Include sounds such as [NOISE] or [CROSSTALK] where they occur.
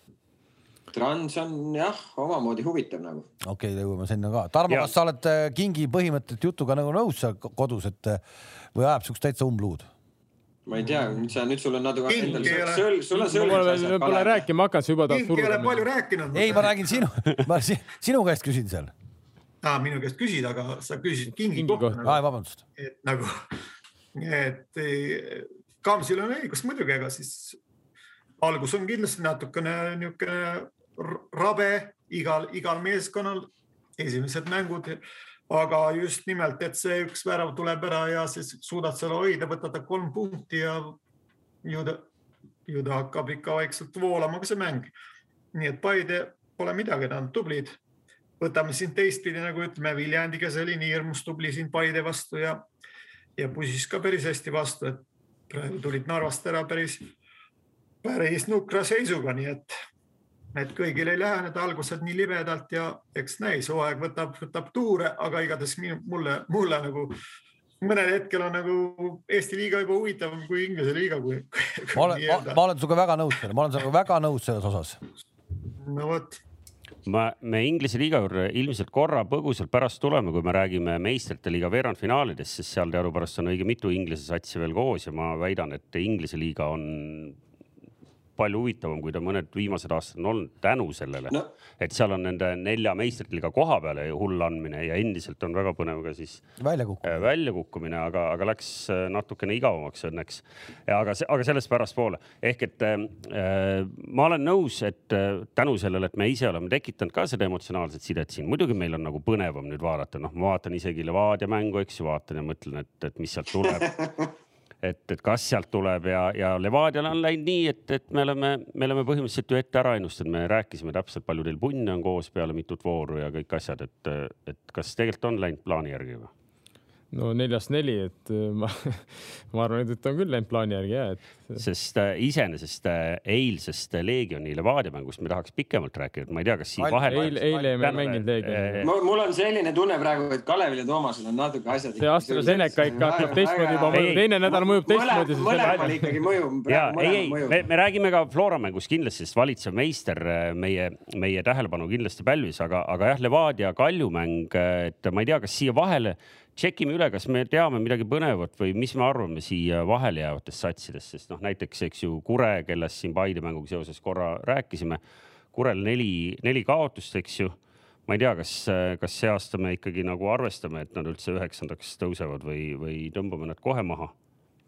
Trans on jah, omamoodi huvitav nagu. okei okay,, jõuame sinna ka. Tarmo, kas sa oled äh, Kingi põhimõtted jutuga nagu nõus seal kodus, et äh, või ajab siukest täitsa umbluud? ma ei tea, nüüd sa, nüüd sul on natuke endal sõl, sul on sõl. Pole rääkima hakanud, sa juba tahad suruda. Ei ole palju rääkinud. ei, ma räägin sinu, [LAUGHS] ma sinu käest küsin seal. aa, minu käest küsid, aga sa küsisid Kingi, Kingi kohta. aa, vabandust. et nagu, et Kamsil on õigus muidugi, ega siis algus on kindlasti natukene niisugune rabe igal, igal meeskonnal, esimesed mängud, aga just nimelt, et see üks värav tuleb ära ja siis suudad selle hoida, võtad kolm punkti ja ju ta, ju ta hakkab ikka vaikselt voolama ka see mäng. nii et Paide pole midagi, nad on tublid. võtame siin teistpidi, nagu ütleme, Viljandi, kes oli nii hirmus tubli siin Paide vastu ja, ja pusis ka päris hästi vastu, et praegu tulid Narvast ära päris, päris nukra seisuga, nii et, et kõigil ei lähe need algused nii libedalt ja eks näis, hooaeg võtab, võtab tuure, aga igatahes mulle, mulle nagu mõnel hetkel on nagu Eesti liiga juba huvitavam kui Inglise liiga, kui, kui. ma olen, ma, ma olen sinuga väga nõus, ma olen sinuga väga nõus selles osas. no vot ma, me Inglise liiga juurde ilmselt korra põgusalt pärast tuleme, kui me räägime meistrite liiga veerandfinaalidest, sest seal teadupärast on õige mitu Inglise satsi veel koos ja ma väidan, et Inglise liiga on palju huvitavam, kui ta mõned viimased aastad on olnud tänu sellele no., et seal on nende nelja meistriliiga koha peale hull andmine ja endiselt on väga põnev ka siis väljakukkumine, äh, väljakukkumine, aga, aga läks äh, natukene igavamaks õnneks. aga, aga sellest pärastpoole ehk et äh, ma olen nõus, et äh, tänu sellele, et me ise oleme tekitanud ka seda emotsionaalset sidet siin, muidugi meil on nagu põnevam nüüd vaadata, noh, ma vaatan isegi Levadia mängu, eks ju, vaatan ja mõtlen, et, et mis sealt tuleb [LAUGHS] et, et kas sealt tuleb ja, ja Levadial on läinud nii, et, et me oleme, me oleme põhimõtteliselt ju ette ära ennustanud, me rääkisime täpselt, palju teil punne on koos peale mitut vooru ja kõik asjad, et, et kas tegelikult on läinud plaani järgi või? No neljast neli, et äh, ma, [LAUGHS] ma arvan, et on küll läinud plaani järgi ja et. sest äh, iseenesest äh, eilsest Leegioni Levadia mängust me tahaks pikemalt rääkida, et ma ei tea, kas siin vahel. eile, eile ei mänginud Leegioni. mul on selline tunne praegu, et Kalevil ja Toomasel on natuke asjad. see AstraZeneca ikka hakkab teistmoodi juba mõjuma, teine nädal mõjub teistmoodi. mõlemal ikkagi mõjub. ja ei, ei, me, me räägime ka Flora mängust kindlasti, sest valitsev meister meie, meie tähelepanu kindlasti pälvis, aga, aga jah, Levadia Kalju mäng, et ma ei tea, kas siia vahele tšekime üle, kas me teame midagi põnevat või mis me arvame siia vahele jäävatest satsidest, sest noh, näiteks eks ju Kure, kellest siin Paide mänguga seoses korra rääkisime. Kurel neli, neli kaotust, eks ju. ma ei tea, kas, kas see aasta me ikkagi nagu arvestame, et nad üldse üheksandaks tõusevad või, või tõmbame nad kohe maha